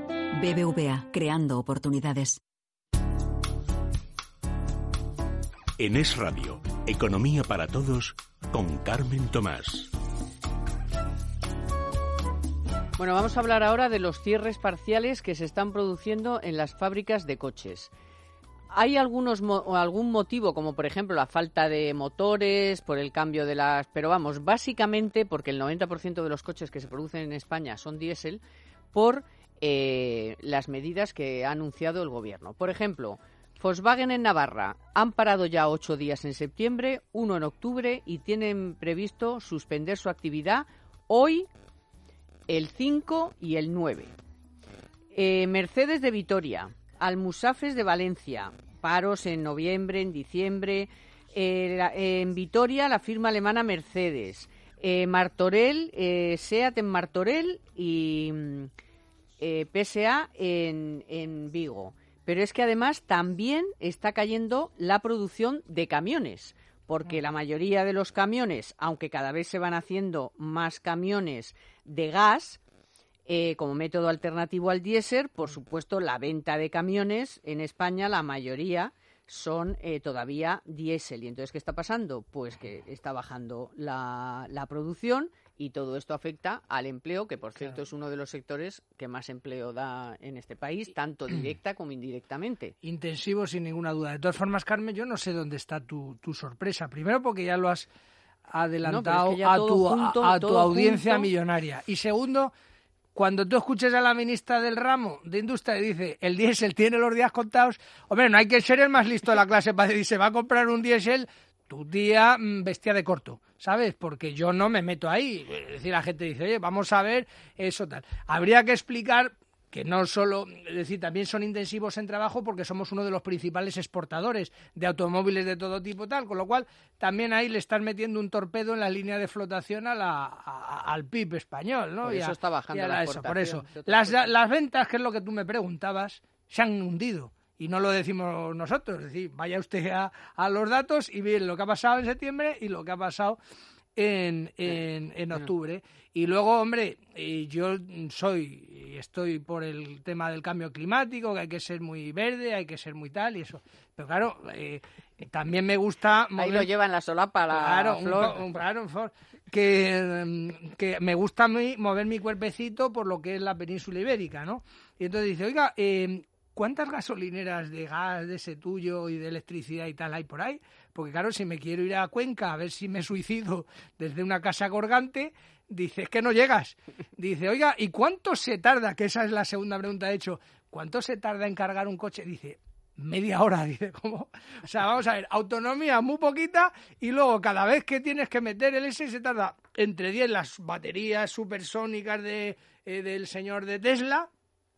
BBVA, creando oportunidades. En Es Radio, Economía para Todos, con Carmen Tomás. Bueno, vamos a hablar ahora de los cierres parciales que se están produciendo en las fábricas de coches. Hay algunos algún motivo, como por ejemplo la falta de motores, por el cambio de las... Pero vamos, básicamente porque el 90% de los coches que se producen en España son diésel, por eh, las medidas que ha anunciado el gobierno. Por ejemplo, Volkswagen en Navarra han parado ya ocho días en septiembre, uno en octubre y tienen previsto suspender su actividad hoy, el 5 y el 9. Eh, Mercedes de Vitoria, Almusafes de Valencia, paros en noviembre, en diciembre. Eh, en Vitoria, la firma alemana Mercedes. Eh, Martorell, SEAT en Martorell y mm, PSA en, en Vigo. Pero es que además también está cayendo la producción de camiones, porque la mayoría de los camiones, aunque cada vez se van haciendo más camiones de gas, eh, como método alternativo al diésel, por supuesto, la venta de camiones en España, la mayoría son eh, todavía diésel. Y entonces, ¿qué está pasando? Pues que está bajando la, la producción y todo esto afecta al empleo, que por cierto es uno de los sectores que más empleo da en este país, tanto directa como indirectamente. Intensivo, sin ninguna duda. De todas formas, Carmen, yo no sé dónde está tu, tu sorpresa. Primero, porque ya lo has adelantado que a, tu, junto, a, a tu audiencia junto. millonaria. Y segundo, cuando tú escuches a la ministra del ramo de industria y dice el diésel tiene los días contados, hombre, no hay que ser el más listo de la clase para decir se va a comprar un diésel tu tía mm, bestia de corto, ¿sabes? Porque yo no me meto ahí. Es decir, la gente dice, oye, vamos a ver eso tal. Habría que explicar que no solo, es decir, también son intensivos en trabajo porque somos uno de los principales exportadores de automóviles de todo tipo tal, con lo cual también ahí le están metiendo un torpedo en la línea de flotación a la, a- al PIB español, ¿no? Por Y eso a- está bajando y a la eso, por eso. Las, las ventas, que es lo que tú me preguntabas, se han hundido. Y no lo decimos nosotros, es decir, vaya usted a, a los datos y ve lo que ha pasado en septiembre y lo que ha pasado en, en, en octubre. Y luego, hombre, eh, yo soy y estoy por el tema del cambio climático, que hay que ser muy verde, hay que ser muy tal y eso. Pero claro, eh, también me gusta... Ahí mover- lo lleva en la solapa la Claro, flor. un- claro, un flor. Que, mm, que me gusta a mí mover mi cuerpecito por lo que es la península ibérica, ¿no? Y entonces dice, oiga, eh, ¿cuántas gasolineras de gas de ese tuyo y de electricidad y tal hay por ahí? Porque claro, si me quiero ir a Cuenca a ver si me suicido desde una casa colgante, dice, que no llegas. Dice, oiga, ¿y cuánto se tarda? Que esa es la segunda pregunta, de hecho, ¿cuánto se tarda en cargar un coche? Dice, media hora, dice, ¿cómo? O sea, vamos a ver, autonomía muy poquita y luego cada vez que tienes que meter el S se tarda entre 10 las baterías supersónicas de, eh, del señor de Tesla